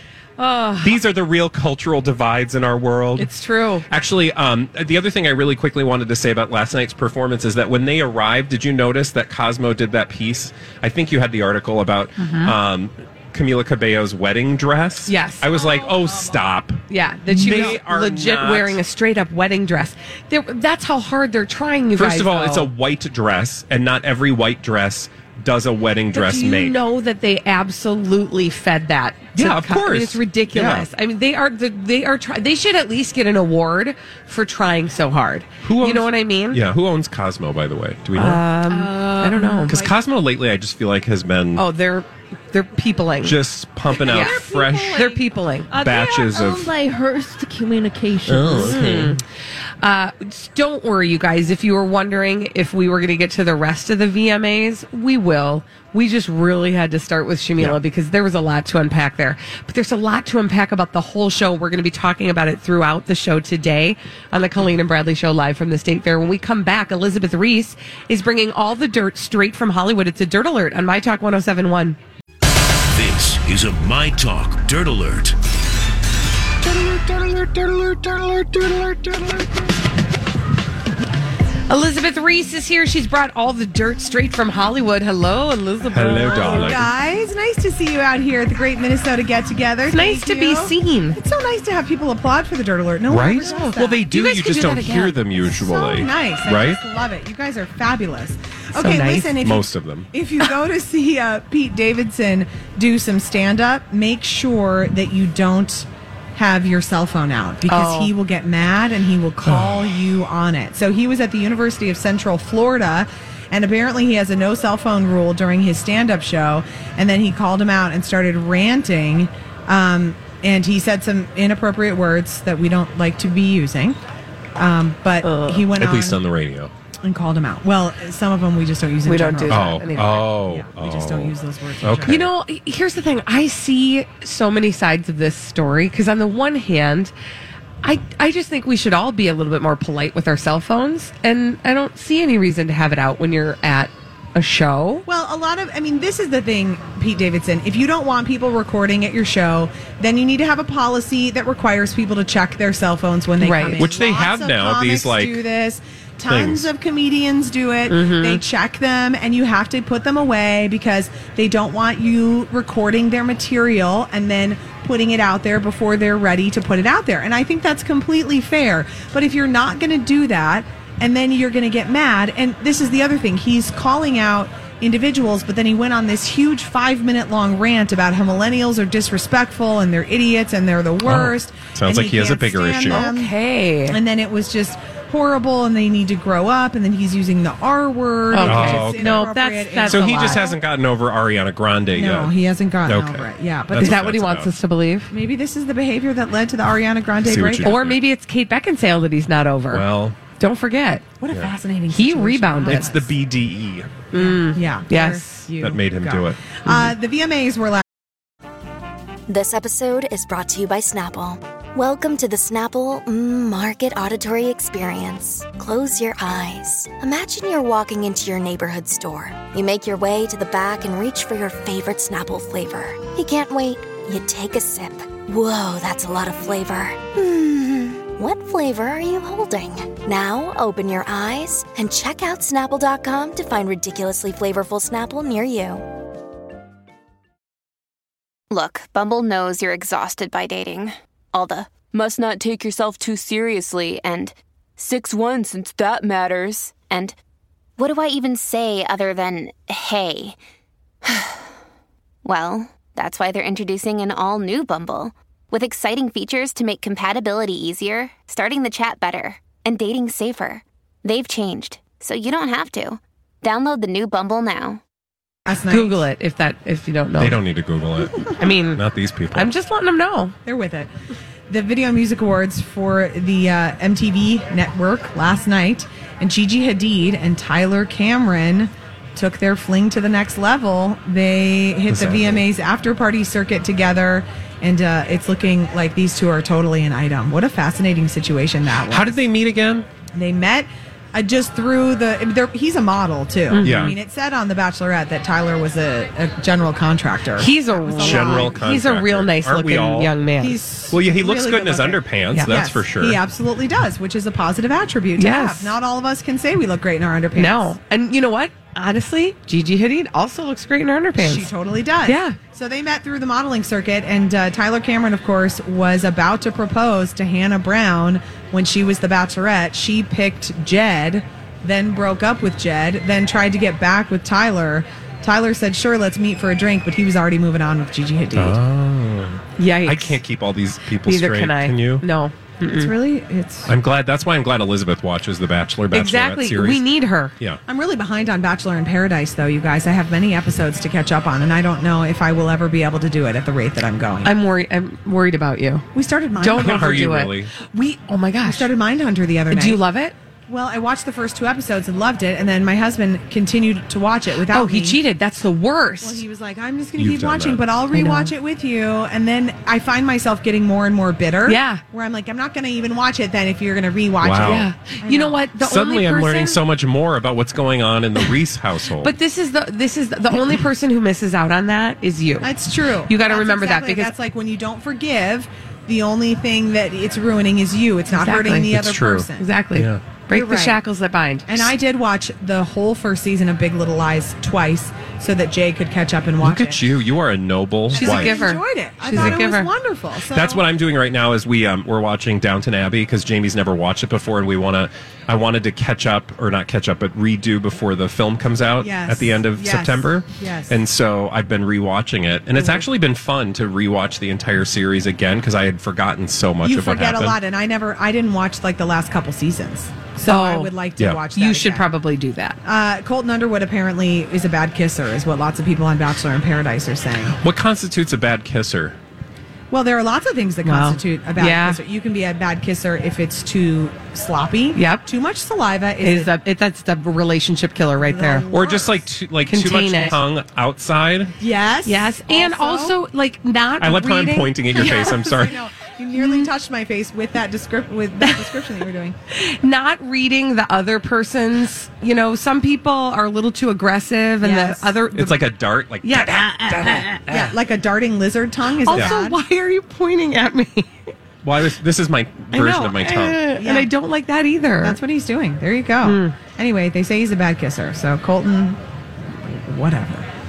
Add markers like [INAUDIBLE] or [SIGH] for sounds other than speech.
These are the real cultural divides in our world. it's true. Actually, um, the other thing I really quickly wanted to say about last night's performance is that when they arrived, did you notice that Cosmo did that piece? I think you had the article about um, Camila Cabello's wedding dress. Mm-hmm. Yes. I was like, oh, stop. Yeah, that she They are was legit not- wearing a straight up wedding dress. They're, that's how hard they're trying. You First guys, of all, though. it's a white dress, and not every white dress does a wedding But dress do you make. know that they absolutely fed that? to Yeah, of co- I mean, course. it's ridiculous. I mean, they are the, they are try- they should at least get an award for trying so hard. you know what I mean? Um, Yeah. Who owns Cosmo, by the way? Do we know? I don't know. Because Cosmo lately, I just feel like has been Oh, they're they're peopling. just pumping out Yeah. fresh. they're peopling. Uh, Batches they are of- owned by Hearst Communications. Oh. Mm-hmm. Uh, just don't worry, you guys. If you were wondering if we were going to get to the rest of the VMAs, we will. We just really had to start with Shamila because there was a lot to unpack there. But there's a lot to unpack about the whole show. We're going to be talking about it throughout the show today on the Colleen and Bradley Show live from the State Fair. When we come back, Elizabeth Reese is bringing all the dirt straight from Hollywood. It's a dirt alert on My Talk 1071. This is a My Talk Dirt Alert. Elizabeth Reese is here. She's brought all the dirt straight from Hollywood. Hello, Elizabeth. Hello, darling. guys. Nice to see you out here at the Great Minnesota Get Together. It's nice to be seen. It's so nice to have people applaud for the Dirt Alert. No one right? ever does that. Well, they do. You You, guys can just do not that hear again. them usually. so nice. I Right? just love it. You guys are fabulous. So okay, nice. listen. If Most you, of them. If you go to see uh, Pete Davidson do some stand up, make sure that you don't have your cell phone out because Oh. he will get mad and he will call you on it. So he was at the University of Central Florida. And apparently, he has a no cell phone rule during his stand up show. And then he called him out and started ranting. Um, and he said some inappropriate words that we don't like to be using. Um, but he went At on least on the radio. and called them out. Well, some of them we just don't use. In We don't general. do that. Oh, anyway. oh, Yeah, we just oh. don't use those words. in Okay. general. You know, h- here's the thing. I see so many sides of this story because on the one hand, I I just think we should all be a little bit more polite with our cell phones, and I don't see any reason to have it out when you're at a show. Well, a lot of, I mean, this is the thing, Pete Davidson. If you don't want people recording at your show, then you need to have a policy that requires people to check their cell phones when they Right. come in. Which they Lots have of now, these, comics like, do this. Tons things. Mm-hmm. of comedians do it. They check them, and you have to put them away because they don't want you recording their material and then putting it out there before they're ready to put it out there. And I think that's completely fair. But if you're not going to do that, and then you're going to get mad, and this is the other thing, he's calling out individuals, but then he went on this huge five minute long rant about how millennials are disrespectful and they're idiots and they're the worst. Sounds and like he has a can't bigger stand issue. them. Hey, And then it was just horrible and they need to grow up and then he's using the R word. Okay. which is Oh, okay. No, that's- inappropriate. that's So a he lot. just hasn't gotten over Ariana Grande yet. No, he hasn't gotten Okay. over it. Yeah, but That's is this- that what he that's wants about. us to believe? maybe this is the behavior that led to the Ariana Grande See what you breakup. did. Or maybe it's Kate Beckinsale that he's not over. Well, don't forget What a fascinating he situation. rebounded. it's the BDE. Yeah. Yes. There you That made him go. do it. Uh, the VMAs were last. This episode is brought to you by Snapple. Welcome to the Snapple mm, Market Auditory Experience. Close your eyes. Imagine you're walking into your neighborhood store. You make your way to the back and reach for your favorite Snapple flavor. You can't wait. You take a sip. Whoa, that's a lot of flavor. Hmm. What flavor are you holding? Now open your eyes and check out Snapple.com to find ridiculously flavorful Snapple near you. Look, Bumble knows you're exhausted by dating. All the must not take yourself too seriously and 6 1 since that matters. And What do I even say other than hey? [SIGHS] well, that's why they're introducing an all new Bumble with exciting features to make compatibility easier, starting the chat better, and dating safer. They've changed, so you don't have to. Download the new Bumble now. Last night. Google it if that if you don't know. They don't need to Google it. [LAUGHS] I mean, Not these people. I'm just letting them know. They're with it. The Video Music Awards for the uh, MTV network last night, and Gigi Hadid and Tyler Cameron took their fling to the next level. They hit the VMAs after party circuit together, and uh, it's looking like these two are totally an item. What a fascinating situation that was. How did they meet again? They met uh, just through the. I mean, they're- He's a model too. Yeah. I mean, it said on The Bachelorette that Tyler was a, a general contractor. He's a General He's a real contractor. nice Aren't we looking all? young man. He's Well, yeah, he looks good in his looking. underpants, that's for sure. He absolutely does, which is a positive attribute to Yes. have. Not all of us can say we look great in our underpants. no, and you know what? Honestly, Gigi Hadid also looks great in her underpants. She totally does. Yeah. So they met through the modeling circuit, and uh, Tyler Cameron, of course, was about to propose to Hannah Brown when she was the Bachelorette. She picked Jed, then broke up with Jed, then tried to get back with Tyler. Tyler said, "Sure, let's meet for a drink," but he was already moving on with Gigi Hadid. Oh. Yikes! I can't keep all these people Neither straight. can I. you? No. It's really, it's. I'm glad. That's why I'm glad Elizabeth watches the Bachelor Bachelorette Exactly. series. We need her. Yeah. I'm really behind on Bachelor in Paradise, though, you guys. I have many episodes to catch up on, and I don't know if I will ever be able to do it at the rate that I'm going. I'm worried. I'm worried about [LAUGHS] you. we started Mind Don't overdo Are you it. really? We. Oh my I gosh. started Mindhunter the other night. Do you love it? Well, I watched the first two episodes and loved it, and then my husband continued to watch it without. Oh, he me. cheated. That's the worst. Well, he was like, "I'm just going to You've keep done watching, that. but I'll rewatch it with you." And then I find myself getting more and more bitter. Yeah. where I'm like, "I'm not going to even watch it then if you're going to rewatch Wow. it." yeah. You know what? The Suddenly, only I'm person, learning so much more about what's going on in the [LAUGHS] Reese household. But this is the this is the, the only person who misses out on that is you. That's true. You got to That's remember exactly- that because that's like when you don't forgive, the only thing that it's ruining is you. It's not Exactly. hurting the It's other true. person. exactly Yeah. break You're the right. shackles that bind. And I did watch the whole first season of Big Little Lies twice so that Jay could catch up and watch Look at it. you. You are a noble She's a wife. giver. I enjoyed it. I She's thought a it giver. was wonderful. So That's what I'm doing right now. Is we um, we're watching Downton Abbey because Jamie's never watched it before, and we want to. I wanted to catch up, or not catch up, but redo before the film comes out Yes. at the end of Yes. September. Yes. Mm-hmm. And so I've been rewatching it, and it's actually been fun to rewatch the entire series again because I had forgotten so much you of what forget a happened. lot, and I never, I didn't watch like the last couple seasons. So I Oh. would like to Yeah. watch. That you should again. probably do that. Uh, Colton Underwood apparently is a bad kisser, is what lots of people on Bachelor in Paradise are saying. What constitutes a bad kisser? Well, there are lots of things that Wow. constitute a bad Yeah. kisser. You can be a bad kisser if it's too sloppy. Yep. Too much saliva Is the it, that's the relationship killer right there? Or just like too, like too Contain much it. tongue outside? Yes. Yes, and also, like not. I love how I'm reading- [LAUGHS] pointing [LAUGHS] at your face. I'm sorry. I know. You Mm. nearly touched my face with that descrip- with that description that you [LAUGHS] were doing. not reading the other person's. You know, some people are a little too aggressive, and Yes. the other. the- It's like a dart. Like yeah. [LAUGHS] Yeah, like a darting lizard tongue is it Also, bad? why are you pointing at me? [LAUGHS] Well, I was, this is my I version know, of my eh, tongue. and I don't like that either. That's what he's doing. There you go. Hmm. Anyway, they say he's a bad kisser. So Colton, whatever.